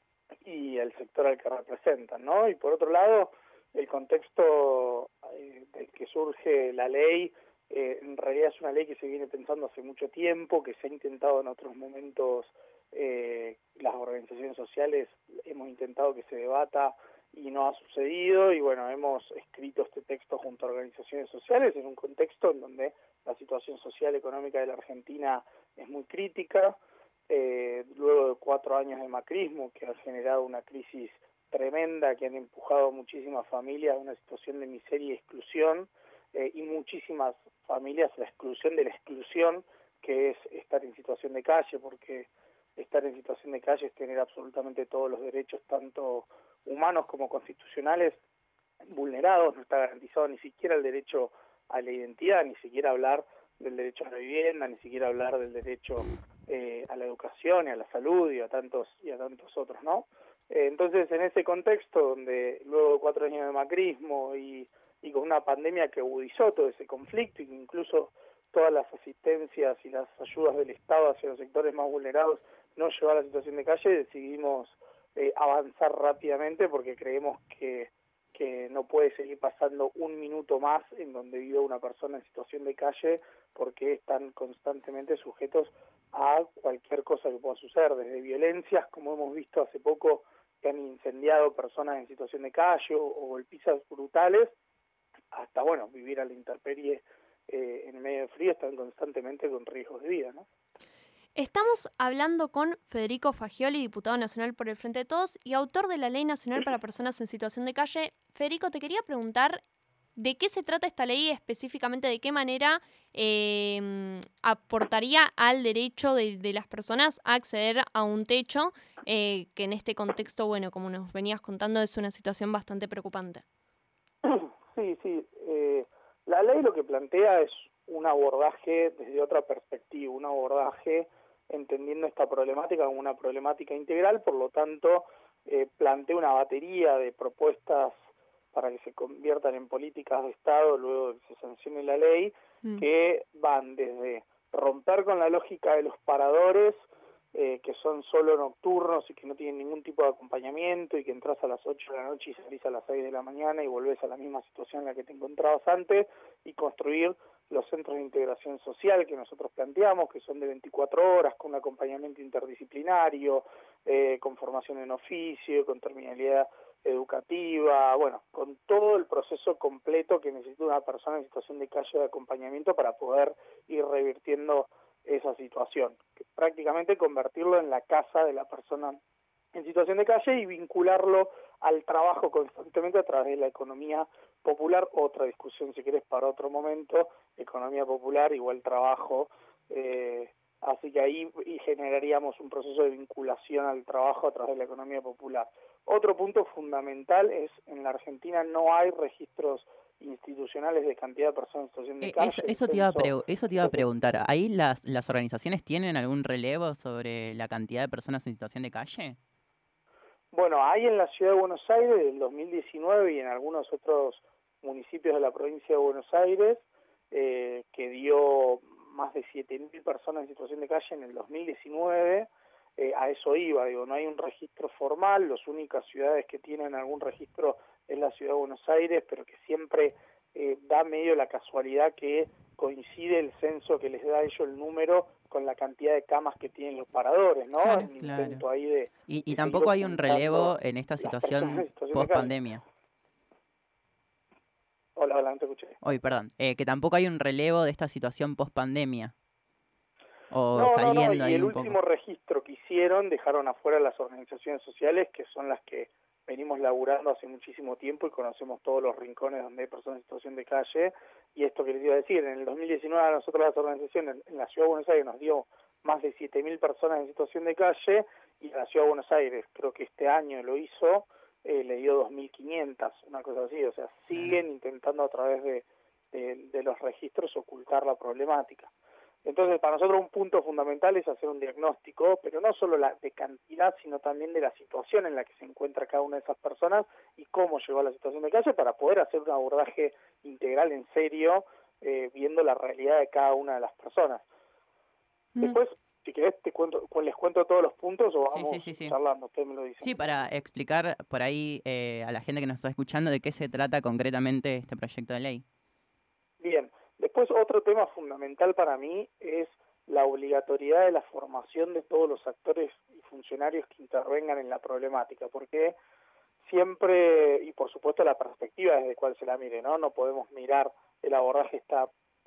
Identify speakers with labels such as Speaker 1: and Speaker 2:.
Speaker 1: y el sector al que representan, ¿no? Y por otro lado, el contexto eh, del que surge la ley, eh, en realidad es una ley que se viene pensando hace mucho tiempo, que se ha intentado en otros momentos, eh, las organizaciones sociales hemos intentado que se debata y no ha sucedido y bueno, hemos escrito este texto junto a organizaciones sociales en un contexto en donde la situación social económica de la Argentina es muy crítica, eh, luego de cuatro años de macrismo que ha generado una crisis tremenda que han empujado a muchísimas familias a una situación de miseria y exclusión eh, y muchísimas familias a la exclusión de la exclusión que es estar en situación de calle porque estar en situación de calle es tener absolutamente todos los derechos tanto humanos como constitucionales vulnerados, no está garantizado ni siquiera el derecho a la identidad, ni siquiera hablar del derecho a la vivienda, ni siquiera hablar del derecho eh, a la educación y a la salud y a tantos y a tantos otros, ¿no? Eh, entonces, en ese contexto donde luego de cuatro años de macrismo y, y con una pandemia que agudizó todo ese conflicto y que incluso todas las asistencias y las ayudas del Estado hacia los sectores más vulnerados no llevó a la situación de calle, decidimos eh, avanzar rápidamente porque creemos que, que no puede seguir pasando un minuto más en donde vive una persona en situación de calle porque están constantemente sujetos a cualquier cosa que pueda suceder, desde violencias, como hemos visto hace poco, que han incendiado personas en situación de calle o, golpizas brutales, hasta, bueno, vivir a la intemperie eh, en medio de frío, están constantemente con riesgos de vida, ¿no?
Speaker 2: Estamos hablando con Federico Fagioli, diputado nacional por el Frente de Todos y autor de la Ley Nacional para Personas en Situación de Calle. Federico, te quería preguntar de qué se trata esta ley específicamente, de qué manera em, aportaría al derecho de, las personas a acceder a un techo, eh, que en este contexto, bueno, como nos venías contando, es una situación bastante preocupante.
Speaker 1: Sí, sí. Eh, la ley lo que plantea es un abordaje desde otra perspectiva, un abordaje entendiendo esta problemática como una problemática integral, por lo tanto, eh, plantea una batería de propuestas para que se conviertan en políticas de Estado luego de que se sancione la ley, mm. que van desde romper con la lógica de los paradores, eh, que son solo nocturnos y que no tienen ningún tipo de acompañamiento y que entras a las 8 de la noche y salís a las 6 de la mañana y volvés a la misma situación en la que te encontrabas antes y construir los centros de integración social que nosotros planteamos, que son de 24 horas, con acompañamiento interdisciplinario, eh, con formación en oficio, con terminalidad educativa, bueno, con todo el proceso completo que necesita una persona en situación de calle de acompañamiento para poder ir revirtiendo esa situación, prácticamente convertirlo en la casa de la persona en situación de calle y vincularlo al trabajo constantemente a través de la economía popular, otra discusión si querés para otro momento, economía popular igual trabajo, eh, así que ahí generaríamos un proceso de vinculación al trabajo a través de la economía popular. Otro punto fundamental es en la Argentina no hay registros institucionales de cantidad de personas en situación de
Speaker 3: Eh,
Speaker 1: calle.
Speaker 3: Eso, eso te iba a, eso te iba a preguntar. ¿Ahí las, las organizaciones tienen algún relevo sobre la cantidad de personas en situación de calle?
Speaker 1: Bueno, hay en la ciudad de Buenos Aires del 2019 y en algunos otros municipios de la provincia de Buenos Aires eh, que dio más de 7.000 personas en situación de calle en el 2019. Eh, a eso iba, digo, no hay un registro formal, las únicas ciudades que tienen algún registro es la ciudad de Buenos Aires, pero que siempre eh, da medio la casualidad que coincide el censo que les da a ellos el número con la cantidad de camas que tienen los paradores, ¿no?
Speaker 3: Claro,
Speaker 1: Un
Speaker 3: claro.
Speaker 1: intento ahí de,
Speaker 3: Y, tampoco hay un relevo en esta situación post pandemia.
Speaker 1: Hola, hola, no te escuché.
Speaker 3: Hoy, perdón. eh, que tampoco hay un relevo de esta situación post pandemia. O
Speaker 1: No, no,
Speaker 3: saliendo
Speaker 1: no,
Speaker 3: ahí
Speaker 1: y el
Speaker 3: un
Speaker 1: último
Speaker 3: poco.
Speaker 1: registro que hicieron dejaron afuera las organizaciones sociales, que son las que venimos laburando hace muchísimo tiempo y conocemos todos los rincones donde hay personas en situación de calle. Y esto que les iba a decir, en el 2019 a nosotros las organizaciones en la Ciudad de Buenos Aires nos dio más de 7.000 personas en situación de calle y la Ciudad de Buenos Aires, creo que este año lo hizo, eh, le dio 2.500, una cosa así. O sea, siguen intentando a través de, de, de los registros ocultar la problemática. Entonces, para nosotros un punto fundamental es hacer un diagnóstico, pero no solo la, de cantidad, sino también de la situación en la que se encuentra cada una de esas personas y cómo llegó a la situación de calle para poder hacer un abordaje integral en serio, eh, viendo la realidad de cada una de las personas.
Speaker 3: Mm.
Speaker 1: Después, si querés, te cuento, cu- les cuento todos los puntos o vamos
Speaker 3: sí, sí, sí.
Speaker 1: charlando, ustedes me lo dicen.
Speaker 3: Sí, para explicar por ahí eh, a la gente que nos está escuchando de qué se trata concretamente este proyecto de ley.
Speaker 1: Bien, después otro tema fundamental para mí es la obligatoriedad de la formación de todos los actores y funcionarios que intervengan en la problemática, porque siempre, y por supuesto la perspectiva desde cual se la mire, ¿no? No podemos mirar el abordaje esta, de